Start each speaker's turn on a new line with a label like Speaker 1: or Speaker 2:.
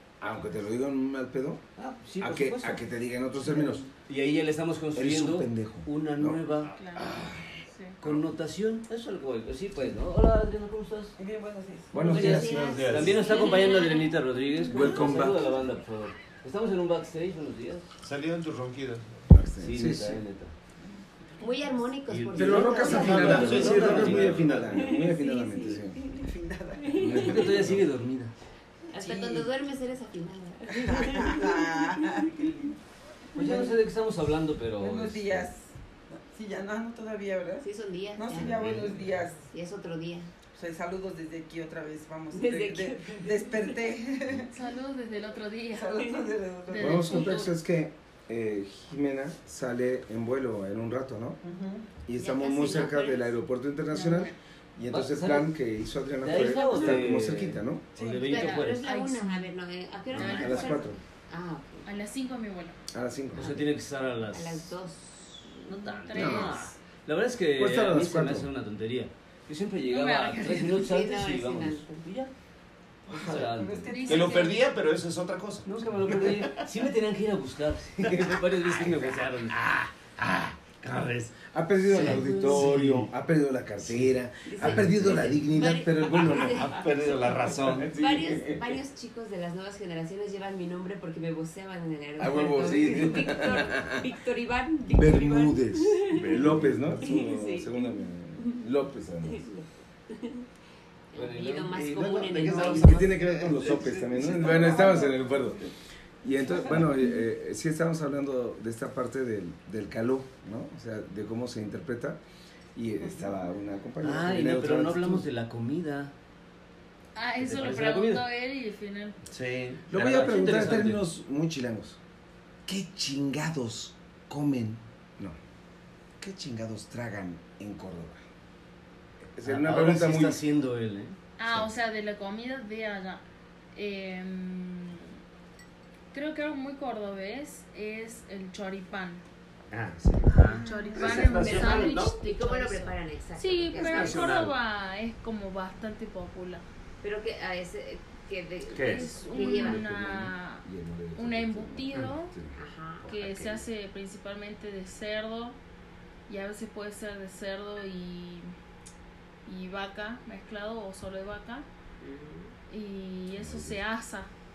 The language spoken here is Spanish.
Speaker 1: aunque te lo diga en un mal pedo,
Speaker 2: Ah, sí,
Speaker 1: a,
Speaker 2: por
Speaker 1: que,
Speaker 2: supuesto.
Speaker 1: a que te diga en otros términos,
Speaker 2: Y ahí ya le estamos
Speaker 1: eres un
Speaker 2: construyendo
Speaker 1: pendejo.
Speaker 2: una
Speaker 1: No.
Speaker 2: nueva
Speaker 3: Claro. Sí.
Speaker 2: connotación. Eso es algo, sí, pues, ¿no? Hola, Adriana, ¿cómo estás?
Speaker 1: Buenos días.
Speaker 2: También nos está acompañando Adrianita Rodríguez.
Speaker 1: Welcome
Speaker 2: Saluda
Speaker 1: back.
Speaker 2: a la banda, por favor. Estamos en un backstage, buenos días.
Speaker 4: Salieron tus ronquidos.
Speaker 1: Sí, sí.
Speaker 2: neta, neta.
Speaker 5: Muy armónicos, por
Speaker 1: Pero
Speaker 5: cierto.
Speaker 1: rocas afinadas. Sí, rocas muy afinadas. Muy afinadamente, sí.
Speaker 6: Findada.
Speaker 2: Creo que todavía sigue dormida.
Speaker 5: Hasta
Speaker 2: Sí.
Speaker 5: cuando duermes eres afinada.
Speaker 6: Qué lindo.
Speaker 2: Pues ya no sé de qué estamos hablando, pero.
Speaker 6: Buenos
Speaker 2: este,
Speaker 6: días. Sí, ya no, no todavía, ¿verdad?
Speaker 5: Sí, son días.
Speaker 6: No,
Speaker 5: ya.
Speaker 6: sí, ya buenos días.
Speaker 5: Y es otro día.
Speaker 6: O sea, saludos desde aquí otra vez, vamos.
Speaker 5: Desde
Speaker 6: de-
Speaker 5: aquí.
Speaker 6: de- desperté.
Speaker 3: Saludos desde el otro día.
Speaker 6: saludos desde el otro.
Speaker 3: Desde
Speaker 1: Vamos
Speaker 3: el
Speaker 1: contexto
Speaker 3: futuro.
Speaker 1: es que eh, Jimena sale en vuelo en un rato,
Speaker 2: Oh.
Speaker 1: ¿no?
Speaker 6: Ujú.
Speaker 1: Y estamos
Speaker 5: casi
Speaker 1: muy
Speaker 5: no,
Speaker 1: cerca
Speaker 5: pero-
Speaker 1: del aeropuerto internacional. Y entonces el
Speaker 2: ¿Sabes?
Speaker 1: plan que hizo Adriana
Speaker 2: ¿De ahí
Speaker 1: fue
Speaker 2: está o
Speaker 1: estar
Speaker 2: de-
Speaker 1: como cerquita, ¿no?
Speaker 2: o de Benito
Speaker 5: Espera, pero
Speaker 2: Juárez.
Speaker 5: es la
Speaker 3: Ay, sí.
Speaker 5: una. A ver, no, eh, ¿a qué hora
Speaker 1: Ah, A
Speaker 5: van
Speaker 1: las
Speaker 5: empezar?
Speaker 1: 4,
Speaker 5: Ah,
Speaker 3: A las 5 mi vuelo.
Speaker 1: a las 5.
Speaker 2: Eso tiene que estar a
Speaker 5: ok.
Speaker 2: las.
Speaker 5: A las dos.
Speaker 2: No tanto.
Speaker 3: Tres.
Speaker 2: La verdad es que
Speaker 1: Puede estar a
Speaker 2: a mí
Speaker 1: las
Speaker 2: se me
Speaker 1: cuatro.
Speaker 2: hace una tontería. Yo siempre
Speaker 3: me
Speaker 2: llegaba
Speaker 3: hagas.
Speaker 2: tres minutos
Speaker 5: Sí,
Speaker 2: antes
Speaker 5: no,
Speaker 2: y
Speaker 5: es
Speaker 2: íbamos.
Speaker 5: inato.
Speaker 2: Y ya. O sea,
Speaker 6: Pero es que
Speaker 3: Dice
Speaker 4: Te lo
Speaker 3: que-
Speaker 4: perdía, pero eso es otra cosa.
Speaker 2: Nunca me lo perdí. Sí me tenían que ir a buscar. Varias veces me buscaron.
Speaker 1: Ah, Ha perdido el auditorio, ha perdido la cartera, ha
Speaker 5: Dice-
Speaker 1: perdido la
Speaker 5: dice,
Speaker 1: dignidad,
Speaker 5: "Vari-
Speaker 1: pero el vuelo no.
Speaker 4: Ha perdido la razón.
Speaker 5: Varios, varios chicos de las nuevas generaciones llevan mi nombre porque me voceaban en el aeropuerto.
Speaker 4: A huevo, sí, sí.
Speaker 5: Víctor, Víctor Iván. Víctor
Speaker 1: Bermúdez. López, ¿no? Su
Speaker 5: Sí.
Speaker 1: segundo nombre. López, además.
Speaker 5: Iván. El
Speaker 2: Bueno, y
Speaker 5: apellido
Speaker 2: luego-
Speaker 5: más
Speaker 2: y
Speaker 5: común
Speaker 2: luego,
Speaker 5: en
Speaker 2: ¿de
Speaker 5: el
Speaker 2: qué
Speaker 5: mundo.
Speaker 2: estábamos
Speaker 1: Que tiene que ver con los sopes también, ¿no? Bueno, estábamos en el puerto. Y entonces, bueno, eh, eh, sí estábamos hablando de esta parte del, del caló, ¿no? O sea, de cómo se interpreta. Y estaba una compañera.
Speaker 2: Ay,
Speaker 1: Jimena,
Speaker 2: Ah, no,
Speaker 1: otra
Speaker 2: pero
Speaker 1: vez
Speaker 2: no
Speaker 1: tú.
Speaker 2: hablamos de la comida.
Speaker 3: Ah,
Speaker 2: ¿Qué te
Speaker 3: eso lo
Speaker 2: parece la
Speaker 3: preguntó
Speaker 2: comida?
Speaker 3: él y al final.
Speaker 2: Sí.
Speaker 1: Lo voy a preguntar en términos muy chilangos. ¿Qué chingados comen? No. ¿Qué chingados tragan en Córdoba? Ah, Es
Speaker 2: Es
Speaker 1: una pregunta muy...
Speaker 2: Ah, está haciendo él, ¿eh?
Speaker 3: Ah, o sea, de la comida de allá. Em, creo que algo muy cordobés es el choripán.
Speaker 4: Ah, sí.
Speaker 3: El choripán
Speaker 4: Ese
Speaker 3: es un
Speaker 4: nacional,
Speaker 3: sándwich
Speaker 4: ¿no?
Speaker 3: de
Speaker 5: Ah, ¿Y cómo lo
Speaker 3: chorizo.
Speaker 5: preparan exacto?
Speaker 3: Sí,
Speaker 5: Porque-
Speaker 3: pero en
Speaker 4: nacional.
Speaker 3: Córdoba es como bastante popular.
Speaker 5: Pero que a ese. Que de,
Speaker 4: ¿Qué
Speaker 3: Es
Speaker 5: que lleva?
Speaker 3: una, un embutido
Speaker 5: Ajá.
Speaker 3: que se hace principalmente de cerdo y a veces puede ser de cerdo y, y vaca mezclado o solo de vaca
Speaker 4: Mm.
Speaker 3: y eso se asa